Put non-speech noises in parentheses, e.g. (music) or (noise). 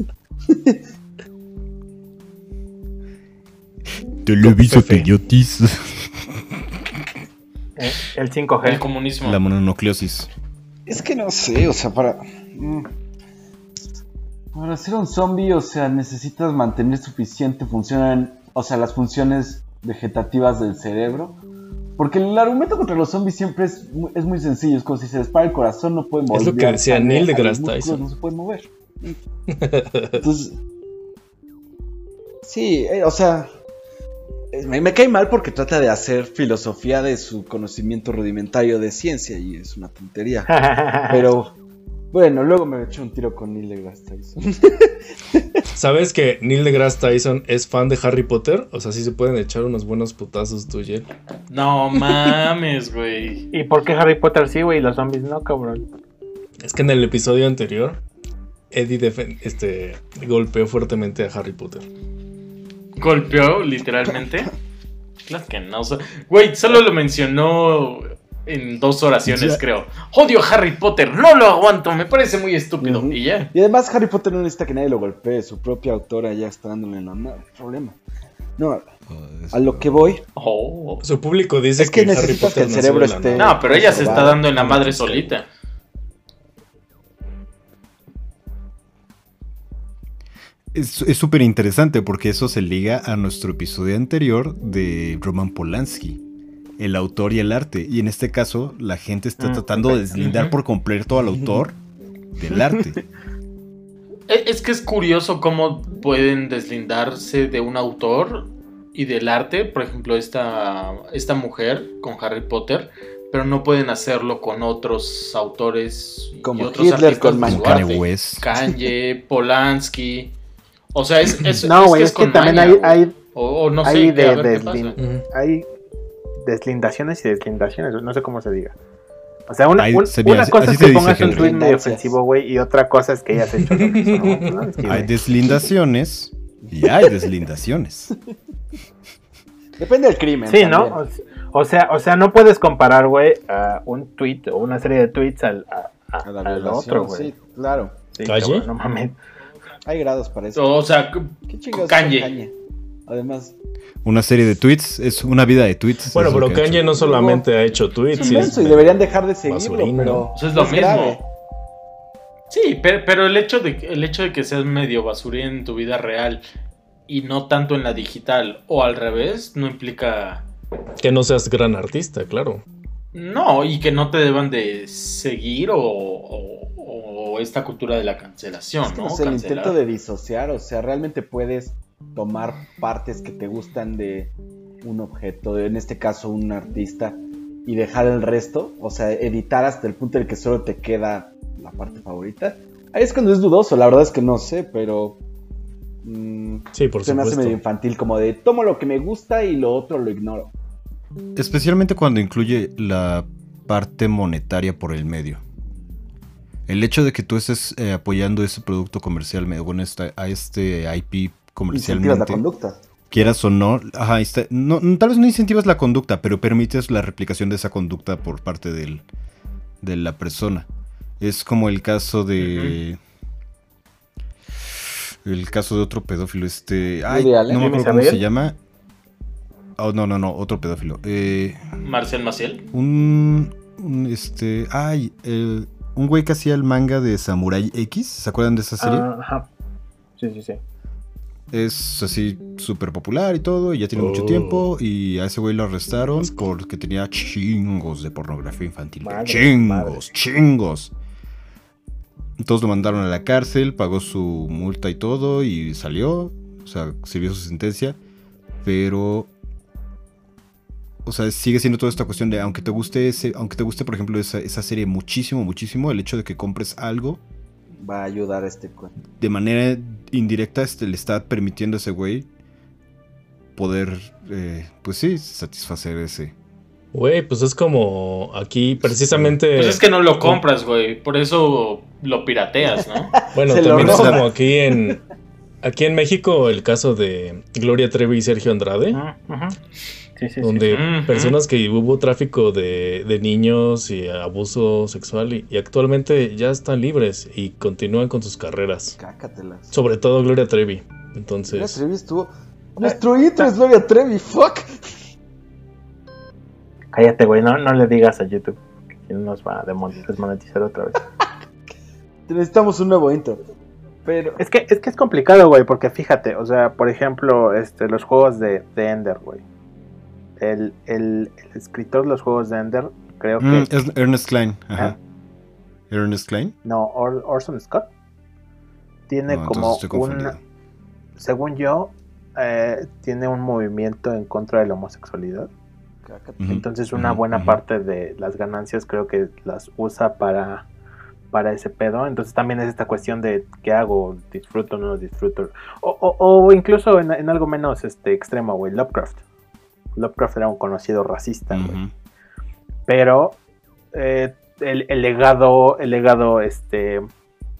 Televiso Pepe. Eh, El El 5G. comunismo. La mononucleosis. Es que no sé, o sea, para. mm. Para ser un zombie, o sea, necesitas mantener suficiente función, o sea, las funciones vegetativas del cerebro. Porque el argumento contra los zombies siempre es, mu- es muy sencillo, es como si se les para el corazón, no pueden mover. Es lo que decía sangre, Neil a los deGrasse músculos Tyson. No se pueden (laughs) mover. Entonces. Sí, eh, o sea. eh, Me, me cae mal porque trata de hacer filosofía de su conocimiento rudimentario de ciencia y es una tontería. Pero bueno, luego me eché un tiro con Neil deGrasse Tyson. ¿Sabes que Neil deGrasse Tyson es fan de Harry Potter? O sea, sí se pueden echar unos buenos putazos tuyo. No mames, güey. (laughs) ¿Y por qué Harry Potter sí, güey? Y los zombies no, cabrón. Es que en el episodio anterior, Eddie defen- este, golpeó fuertemente a Harry Potter. ¿Golpeó literalmente? Claro que no. so- Güey, solo lo mencionó en dos oraciones, Ya. creo. Odio a Harry Potter, no lo aguanto, me parece muy estúpido. Ujú. Y ya. Y además Harry Potter no necesita que nadie lo golpee, su propia autora ya está dándole la madre, problema. No, a lo que voy, Oh. Su público dice Es que Harry necesitas que Potter el nació de cerebro la esté- nada. No, pero ella se está dando en la madre Es que- solita. Es es súper interesante porque eso se liga a nuestro episodio anterior de Roman Polanski, el autor y el arte. Y en este caso, la gente está Mm, tratando de deslindar Ujú. por completo (laughs) al autor del arte. E- Es que es curioso cómo pueden deslindarse de un autor y del arte, por ejemplo, esta, esta mujer con Harry Potter, pero no pueden hacerlo con otros autores y Como otros Hitler con de su Mankind. Como Kanye arte. West. Kanye, Polanski. O sea, es, es- No, güey, es, que, con también maña, hay, güey. hay, o, o no sé hay qué, a ver de- qué de- pasa. de- Ujú. hay deslindaciones y deslindaciones, no sé cómo se diga. O sea, una, Ahí un- sería- una así- cosa así es se que dice, pongas un Henry. tweet medio ofensivo, güey, y otra cosa es que hayas hecho lo que hizo, ¿no? No, es que, Hay güey, deslindaciones y hay deslindaciones. depende del crimen. Sí, ¿no? también. O s- O sea, o sea, no puedes comparar, güey, a un tweet o una serie de tweets al, a- a- A la al violación, otro, güey. Sí, claro. Sí, ¿Ah, ¿Calle? cabrón, no mames. Hay grados para eso. O sea, ¿Qué chingados Kanye. con Kanye? Además, Una serie de tweets, es una vida de tweets. Bueno, es lo pero que ha hecho. Kanye no solamente ha hecho tweets. es sí es- inmenso y deberían dejar de seguirlo, basurino. pero. Eso Pues es lo mismo. grave. Sí, pero, pero el, hecho de, el hecho de que seas medio basurín en tu vida real y no tanto en la digital o al revés, no implica... Que no seas gran artista, claro. No, y que no te deban de seguir o, o- o esta cultura de la cancelación, Es que, ¿no? o sea, el Cancelar. intento de disociar, o sea, realmente puedes tomar partes que te gustan de un objeto, en este caso un artista, y dejar el resto, o sea, editar hasta el punto en el que solo te queda la parte favorita. Ahí es cuando es dudoso, la verdad es que no sé, pero... mm, Sí, por se me hace supuesto. medio infantil, como de tomo lo que me gusta y lo otro lo ignoro. Especialmente cuando incluye la parte monetaria por el medio. El hecho de que tú estés eh, apoyando ese producto comercialmente, bueno, esta- a este IP Incentivas la comercialmente, conducta. quieras o no, ajá, insta- no, no, tal vez no incentivas la conducta, pero permites la replicación de esa conducta por parte del, de la persona. Es como el caso de... El caso de otro pedófilo, este... Ay, Woody Allen. no me acuerdo cómo Isabel. se llama. Oh, no, no, no, otro pedófilo. Eh... Marcel Maciel. Eh, Un, un, este, ay, el- un güey que hacía el manga de Samurai X, ¿se acuerdan de esa serie? Ah, ajá. Sí, sí, sí. Es así súper popular y todo, y ya tiene mucho Oh. tiempo, y a ese güey lo arrestaron porque tenía chingos de pornografía infantil. pero Madre, chingos, madre. chingos. Entonces lo mandaron a la cárcel, pagó su multa y todo, y salió, o sea, sirvió su sentencia, pero o sea, sigue siendo toda esta cuestión de aunque te guste ese, aunque te guste, por ejemplo, esa, esa serie muchísimo, muchísimo, el hecho de que compres algo Va a ayudar a este cuento. de manera indirecta este, le está permitiendo a ese güey poder, eh, pues sí, satisfacer ese. Güey, pues es como aquí precisamente. Pues es que no eh. lo compras, güey. Por eso lo pirateas, ¿no? Bueno, Se lo también es roban. como aquí en. Aquí en México, el caso de Gloria Trevi y Sergio Andrade, Ajá, ajá. Sí, sí, sí. donde Ujú. personas que hubo tráfico de, de niños y abuso sexual y, y actualmente ya están libres y continúan con sus carreras. Cácatelas. Sobre todo Gloria Trevi. Gloria Entonces, eh, Trevi estuvo. Nuestro intro es Gloria Trevi, fuck. Cállate, güey, no, no le digas a YouTube que nos va a demon- desmonetizar otra vez. Necesitamos un nuevo intro. Pero. Es que es, que es complicado, güey, porque fíjate, o sea, por ejemplo, este, los juegos de, de Ender, güey. El, el, el escritor de los juegos de Ender, creo que... Mm, es Ernest Klein, Ah. ajá. Ernest Klein. No, Or- Orson Scott. Tiene No, entonces como estoy un... confundido. Según yo, eh, tiene un movimiento en contra de la homosexualidad. Cácatelas. Ujú, Entonces una ujú, buena ujú. parte de las ganancias creo que las usa para, para ese pedo. Entonces también es esta cuestión de qué hago, disfruto o no disfruto. O, o- o incluso en, en algo menos este extremo, güey, Lovecraft. Lovecraft era un conocido racista, güey. Ujú. Pero eh, el, el legado, el legado este,